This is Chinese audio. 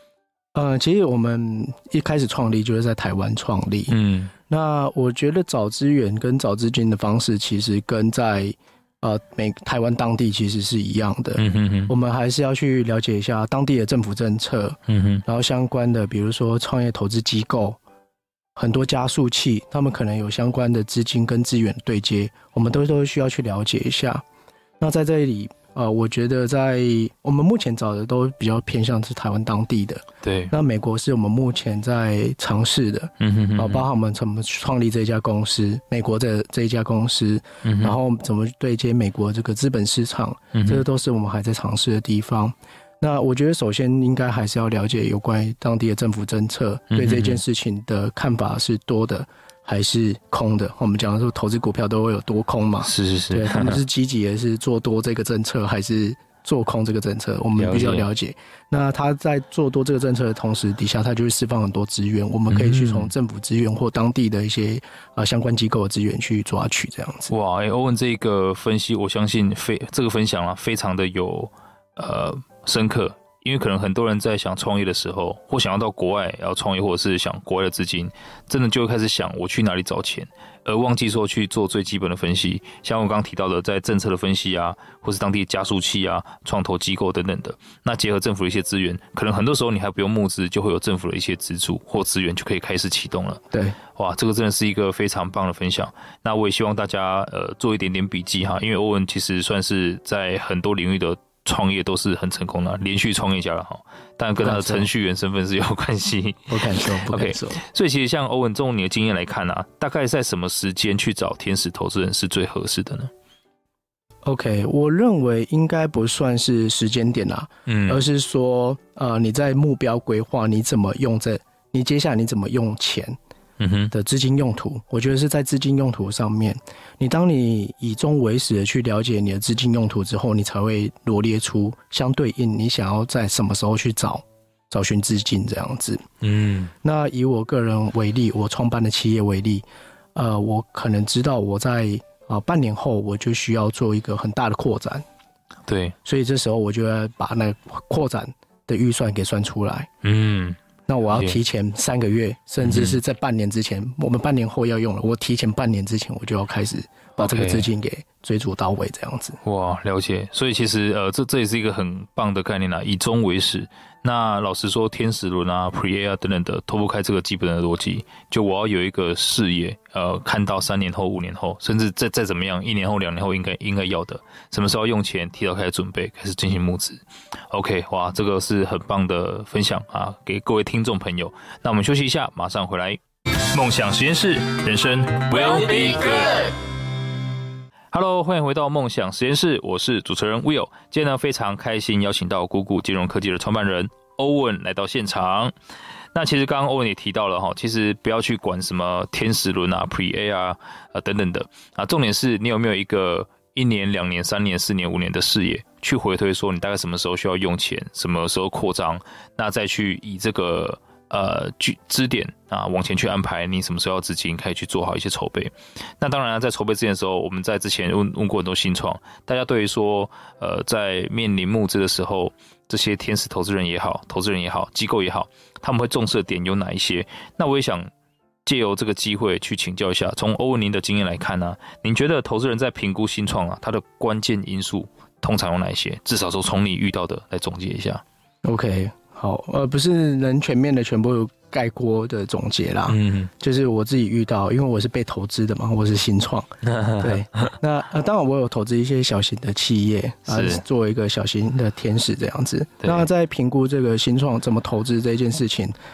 呃，其实我们一开始创立就是在台湾创立。嗯，那我觉得找资源跟找资金的方式，其实跟在呃美台湾当地其实是一样的。嗯哼我哼，们还是要去了解一下当地的政府政策，嗯哼，然后相关的，比如说创业投资机构，很多加速器，他们可能有相关的资金跟资源对接，我们都都需要去了解一下。那在这里，呃，我觉得在我们目前找的都比较偏向是台湾当地的，对，那美国是我们目前在尝试的，嗯哼哼，啊，包含我们怎么创立这家公司，美国的这一家公司，嗯哼，然后怎么对接美国这个资本市场，嗯哼这个都是我们还在尝试的地方。那我觉得，首先应该还是要了解有关于当地的政府政策嗯对这件事情的看法是多的还是空的。我们讲说投资股票都会有多空嘛，是是是，对，他们是积极的是做多这个政策还是做空这个政策，我们必须要了解。那他在做多这个政策的同时，底下他就会释放很多资源，我们可以去嗯从政府资源或当地的一些啊、呃相关机构的资源去抓取这样子。哇，哎、欧文这个分析，我相信非这个分享啊，非常的有呃深刻，因为可能很多人在想创业的时候，或想要到国外要创业，或者是想国外的资金，真的就会开始想我去哪里找钱，而忘记说去做最基本的分析，像我刚刚提到的，在政策的分析啊，或是当地加速器啊、创投机构等等的，那结合政府的一些资源，可能很多时候你还不用募资，就会有政府的一些资助或资源就可以开始启动了。对，哇，这个真的是一个非常棒的分享。那我也希望大家呃做一点点笔记哈，因为欧文其实算是在很多领域的创业都是很成功的，连续创业家了哈，但跟他的不敢说程序员身啊份是有关系。 不敢说，不 OK 敢说。所以其实像欧文，从你的经验来看啊，大概在什么时间去找天使投资人是最合适的呢？ OK，我认为应该不算是时间点啦、而嗯，是说呃你在目标规划你怎么用这，你接下来你怎么用钱。嗯哼，的资金用途，我觉得是在资金用途上面，你当你以终为始的去了解你的资金用途之后，你才会罗列出相对应你想要在什么时候去找找寻资金这样子。嗯那以我个人为例，我创办的企业为例，呃，我可能知道我在啊、呃半年后我就需要做一个很大的扩展，对，所以这时候我就要把那个扩展的预算给算出来。嗯那我了要解提前三个月，甚至是在半年之前，我们半年后要用了，我提前半年之前我就要开始把这个 OK 资金给追逐到位，这样子。哇，哦了解。所以其实呃，这这也是一个很棒的概念啊啦，以终为始。那老实说，天使轮啊、Pre A 啊等等的，脱不开这个基本的逻辑。就我要有一个视野，呃，看到三年后、五年后，甚至再再怎么样，一年后、两年后应该应该要的，什么时候用钱，提早开始准备，开始进行募资。OK，哇，这个是很棒的分享啊，给各位听众朋友。那我们休息一下，马上回来。梦想实验室，人生 will be good。Hello，欢迎回到梦想实验室，我是主持人 Will。今天呢，非常开心邀请到谷谷金融科技的创办人欧文来到现场。那其实刚刚欧文也提到了哈，其实不要去管什么天使轮啊、Pre A 啊、啊等等的啊，重点是你有没有一个一年、两年、三年、四年、五年的视野去回推，说你大概什么时候需要用钱，什么时候扩张，那再去以这个呃据支点啊往前去安排你什么时候要资金，可以去做好一些筹备。那当然啊，在筹备之前的时候，我们在之前问问过很多新创，大家对于说，呃，在面临募资的时候，这些天使投资人也好，投资人也好，机构也好，他们会重视的点有哪一些？那我也想借由这个机会去请教一下，从欧文您的经验来看呢、您觉得投资人在评估新创啊，它的关键因素通常有哪一些？至少说从你遇到的来总结一下。 OK，好，呃，不是能全面的全部概括的总结啦，嗯，就是我自己遇到，因为我是被投资的嘛，我是新创， 对，那呃，当然我有投资一些小型的企业，啊、是作为一个小型的天使这样子。对那在评估这个新创怎么投资这件事情，